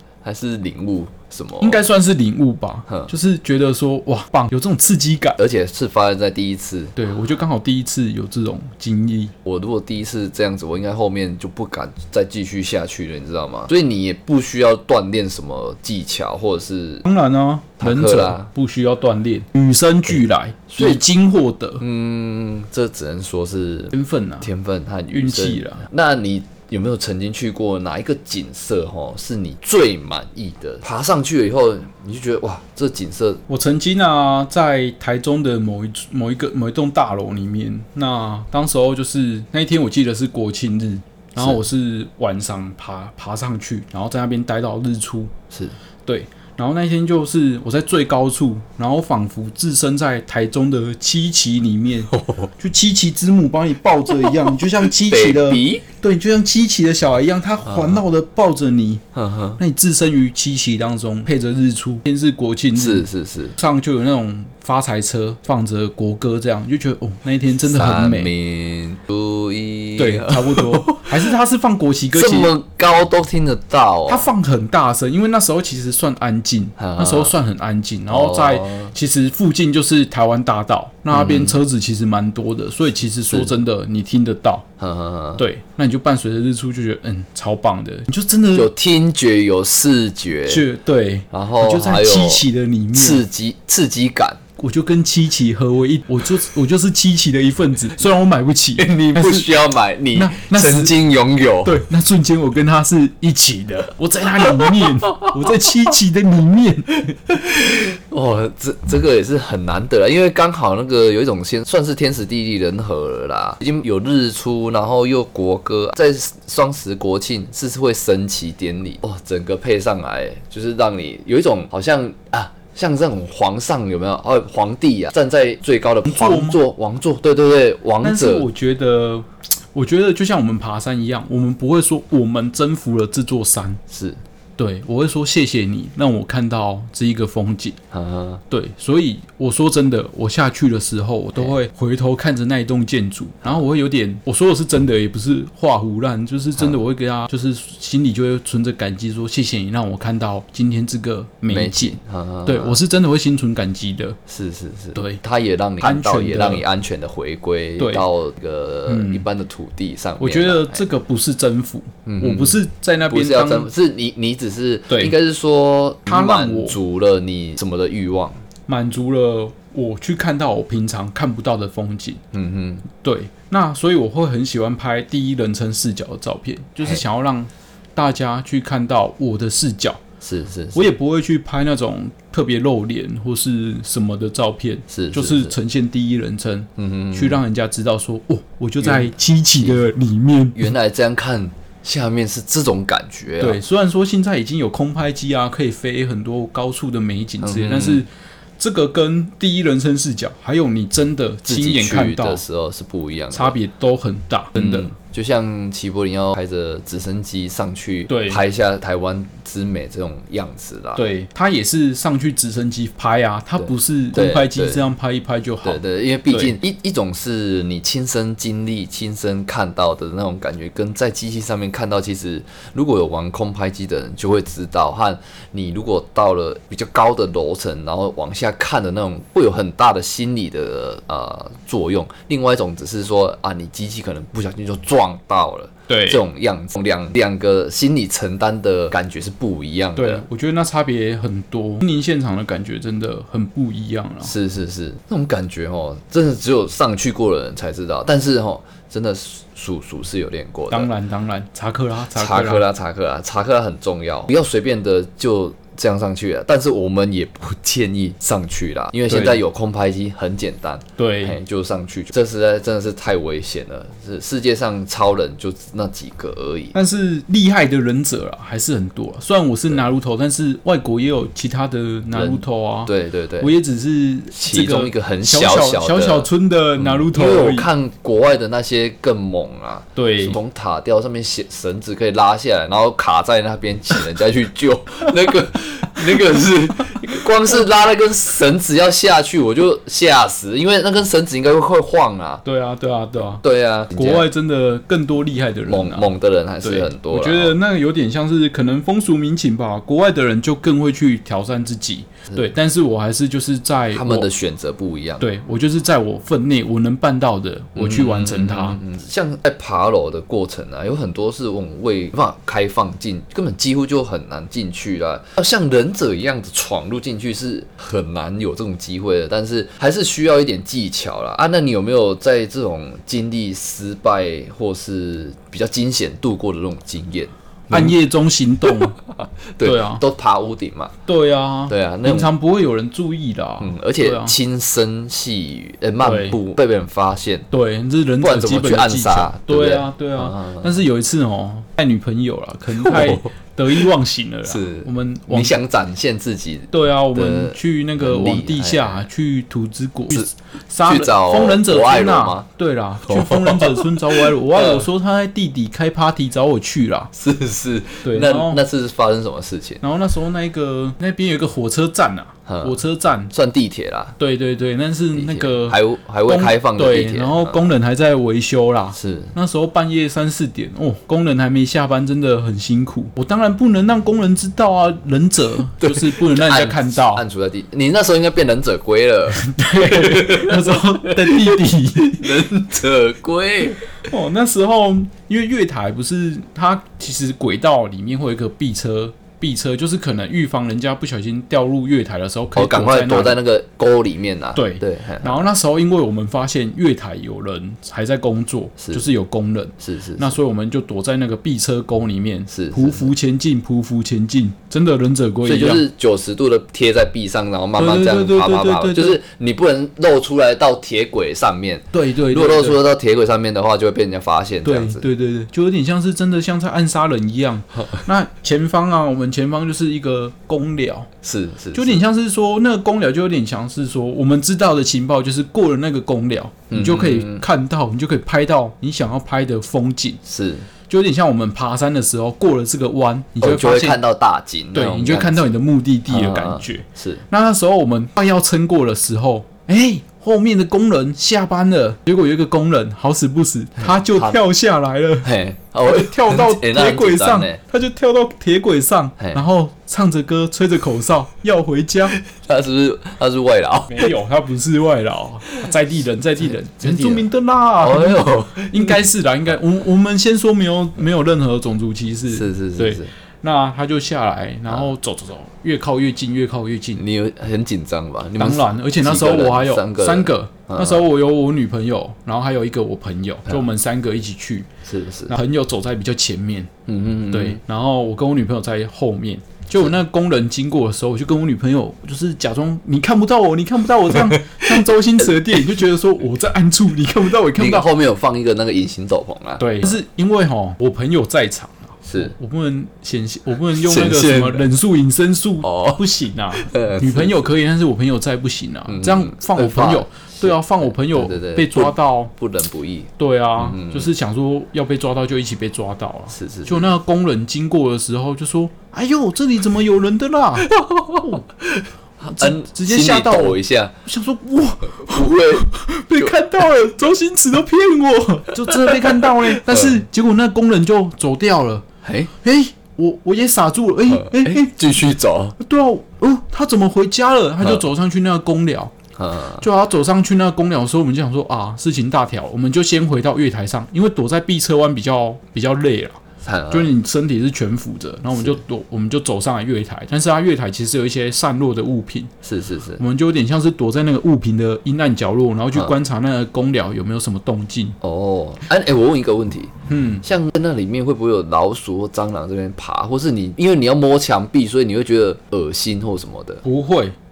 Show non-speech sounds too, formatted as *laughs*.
还是领悟什么？应，该算是领悟吧哼，就是觉得说哇棒，有这种刺激感，而且是发生在第一次。对我就刚好第一次有这种经历，我如果第一次这样子，我应该后面就不敢再继续下去了，你知道吗？所以你也不需要锻炼什么技巧，或者是当然啊，塔克忍拉者不需要锻炼，与生俱来，所以以经获得嗯，这只能说是天分啊，天分和运气了。啦那你。有没有曾经去过哪一个景色哈、哦，是你最满意的？爬上去了以后，你就觉得哇，这景色我曾经啊，在台中的某一某一个某一栋大楼里面，那当时候就是那一天，我记得是国庆日，然后我是晚上爬爬上去，然后在那边待到日出，是对，然后那一天就是我在最高处，然后仿佛置身在台中的七旗里面，就七旗之母把你抱着一样，你就像七旗 *laughs* 的，baby，对，你就像七旗的小孩一样，它环绕的抱着你，呵呵，那你置身于七旗当中，配着日出，今天是国庆日，是是是，上就有那种发财车放着国歌，这样就觉得哦，那一天真的很三美。民主义，对，差 *laughs* 不多，还是他是放国旗歌，这其实么高都听得到他哦。放很大声，因为那时候其实算 *laughs* 安静，啊那时候算很安静。然后在哦其实附近就是台湾大道，那那边车子其实蛮多的，所以其实说真的，你听得到。呵呵呵对，那你就伴随着日出，就觉得嗯，超棒的，你就真的有听觉，有视觉，去对，然后你就还在有七旗的里面，刺激刺激感。我就跟七旗合为一，我就我就是七旗的一份子，虽然我买不起， *laughs* 你但不是需要买，你那那是曾经拥有。对，那瞬间我跟他是一起的，我在他里面，我在七旗的里面，哦，这这个也是很难得啦，啊因为刚好那个有一种先算是天时地利人和了啦，已经有日出，然后又国歌，在双十国庆是会升旗典礼，哦，整个配上来就是让你有一种好像啊。像这种皇上有没有？哦，皇帝啊，站在最高的座吗皇座，王座，对对对，王但是者我觉得，我觉得就像我们爬山一样，我们不会说我们征服了这座山，是，对我会说谢谢你让我看到这一个风景，啊，对，所以我说真的，我下去的时候，我都会回头看着那一栋建筑，然后我会有点，我说的是真的，也不是画胡乱，就是真的，我会给他，就是心里就会存着感激，说谢谢你让我看到今天这个美美景景。，啊，对我是真的会心存感激的，是是是，对它也让你看安到，全的也让你安全的回归对嗯到这个一般的土地上面啊。嗯我觉得这个不是征服，我不是在那不边是要当，征服，是你你只是对应该是说它让我满足了你什么的欲望。满足了我去看到我平常看不到的风景。嗯哼，对，那所以我会很喜欢拍第一人称视角的照片，就是嘿想要让大家去看到我的视角。是是是我也不会去拍那种特别露脸或是什么的照片，是就是是是呈现第一人称，嗯哼，去让人家知道说，哦，我就在七七的里面。原来这样看下面是这种感觉、啊。对，，虽然说现在已经有空拍机啊，可以飞很多高处的美景之类，嗯但是这个跟第一人称视角，还有你真的自亲己眼看去到的，时候是不一样的。差别都很大，真的。嗯就像齐柏林要开着直升机上去对拍一下台湾之美这种样子啦。对他也是上去直升机拍啊，他不是对空拍机对这样拍一拍就好对。对，因为毕竟一一种是你亲身经历、亲身看到的那种感觉，跟在机器上面看到，其实如果有玩空拍机的人就会知道，和你如果到了比较高的楼层，然后往下看的那种，会有很大的心理的呃作用。另外一种只是说啊，你机器可能不小心就撞到了。对这种样子，两两个心理承担的感觉是不一样对的。，我觉得那差别很多，宁现场的感觉真的很不一样啊了。是是是，那种感觉哦，真的只有上去过的人才知道。但是哦，真的数数是有练过的。当然，当然，查克拉，查克克拉，查克拉，查克拉很重要，不要随便的就这样上去了。但是我们也不建议上去啦，因为现在对有空拍机，很简单，哎，对，就上去。这实在真的是太危险了，是世界上超人就那几个而已。但是厉害的忍者啊，还是很多啊。虽然我是拿鲁头，但是外国也有其他的拿鲁头啊。，对对对我，也只是这其中一个很小小小小的嗯小村的拿鲁头因为而我已。看国外的那些更猛啊。对，从塔吊上面绳绳子可以拉下来，然后卡在那边，请人家去救。 *laughs* 那个那个是光是拉那根绳子要下去，我就吓死，因为那根绳子应该会晃啊。对啊，对啊，对啊。对啊，国外真的更多厉害的人猛啊。猛的人还是对很多啦。我觉得那个有点像是可能风俗民情吧，国外的人就更会去挑战自己。对，但是我还是就是在他们我的选择不一样。对我就是在我分内我能办到的，我去完成它。嗯，像在爬楼的过程啊，有很多是我啊们未没办法开放进，根本几乎就很难进去啦。要像忍者一样的闯入进去是很难有这种机会的，但是还是需要一点技巧啦。啊，那你有没有在这种经历失败或是比较惊险度过的那种经验？暗夜中行 *laughs* 动，对啊都爬屋顶嘛，对啊，对啊，那平种常不会有人注意的啊、嗯，而且对啊轻声细语、呃，漫步被别人发现，对，这是忍不者然怎基么本去的暗技巧杀。对不对对啊，对啊。但是有一次 *laughs* 哦，带女朋友了，可能太得意忘形了啦。是我们往你想展现自己，对啊，我们的去那个能力往地哎下去土之国去杀去人找疯人者我爱村罗啊吗，*laughs* 对啦，去疯人者村找我爱罗，我爱罗说他在地底开 party 找我去啦。是是，对那然后那是发生什么事情？然后那时候那个那边有一个火车站啊，嗯火车站，算地铁啦，对对对，但是地铁那个还还未工开放的地铁，对，然后嗯工人还在维修啦。是那时候半夜三四点哦，工人还没下班，真的很辛苦。我当然不能让工人知道啊，忍者 *laughs* 就是不能让人家看到。暗处在地，你那时候应该变忍者龟 *laughs* 了，那时候的弟 *laughs* 弟忍者龟， *laughs* 哦，那时候因为月台不是它其实轨道里面会有一个避车，避车就是可能预防人家不小心掉入月台的时候可以哦，赶快躲躲在在那里。那个沟里面呐，对对，嘿然后那时候因为我们发现月台有人还在工作，是就是有工人，是是，那所以我们就躲在那个避车沟里面，是是匍匐前进，匍匐前进，真的忍者龟所以一就样。是九十度的贴在壁上，然后慢慢对这对样对爬对爬对爬，对对就是你不能露出来到铁轨上面。对对，如果对露对出来到铁轨上面的话，就会被人家发现这对样子。对对对，就有点像是真的像在暗杀人一样。 *laughs* 那前方啊，我们前方就是一个公寮，是是，就有点像是说那个公寮，就有点像是说我们知道的情报，就是过了那个公寮，嗯你就可以看到，你就可以拍到你想要拍的风景，是，就有点像我们爬山的时候过了这个弯，你就哦会就发会现，看到大景那种感对，觉，你就会看到你的目的地的感觉。啊是那那时候我们快要撑过的时候，哎、后面的工人下班了，结果有一个工人好死不死，他就他跳下来了。嘿， *laughs* 他嗯哦就跳到欸那很铁轨紧张上欸，他就跳到铁轨上，嘿然后唱着歌，吹着口哨，要回家。他是不是他是外劳？ *laughs* 没有，他不是外劳，在地人，在地人，在原地人住民的啦，哎呦， *laughs* 应该是啦，应该。我我们先说没有没有任何种族歧视，是是是对是，。那他就下来，然后走走走，越靠越近，越靠越近。你有很紧张吧？你们当然，而且那时候几个人我还有三个人三个，嗯那时候我有我女朋友，然后还有一个我朋友，就我们三个一起去，是是，那朋友走在比较前面，嗯嗯嗯，对，然后我跟我女朋友在后面。就我那个工人经过的时候，我就跟我女朋友就是假装你看不到我，你看不到我，这样 *laughs* 像周星驰的电影，就觉得说我在暗处，你看不到我，你看你不到。后面有放一个那个隐形斗篷啊，，对，但是因为哈，我朋友在场啊，是我不能显现，我不能用那个显现什么忍术、隐身术哦，不行啊。 *laughs* 呃女朋友可以，但是我朋友在不行啊。嗯这样放我朋友会，对啊，放我朋友对对嗯对被抓到，不仁不义，对啊，就是想说要被抓到就一起被抓到啊。是是，是就那个工人经过的时候，就说：“哎呦，这里怎么有人的啦？” *laughs* 直嗯直接吓到心里抖我，一下，我想说哇，不会，被看到了，周星驰都骗我， *laughs* 就真的被看到嘞。嗯但是结果那工人就走掉了，哎哎，我我也傻住了，哎哎哎哎，，继续走，对啊，哦，他怎么回家了？他就嗯走上去那个公寮，嗯，就他走上去那个公寮的时候，我们就想说啊，事情大条，我们就先回到月台上，因为躲在 B 车弯比较比较累了，嗯就是你身体是全浮着，然后我们就躲，我们就走上来月台，但是它月台其实有一些散落的物品，是是是我，们就有点像是躲在那个物品的阴暗角落，然后去观察那个公寮有没有什么动静。哦，哎哎，我问一个问题，嗯，像在那里面会不会有老鼠或蟑螂这边爬，或是你因为你要摸墙壁，所以你会觉得恶心或什么的不会，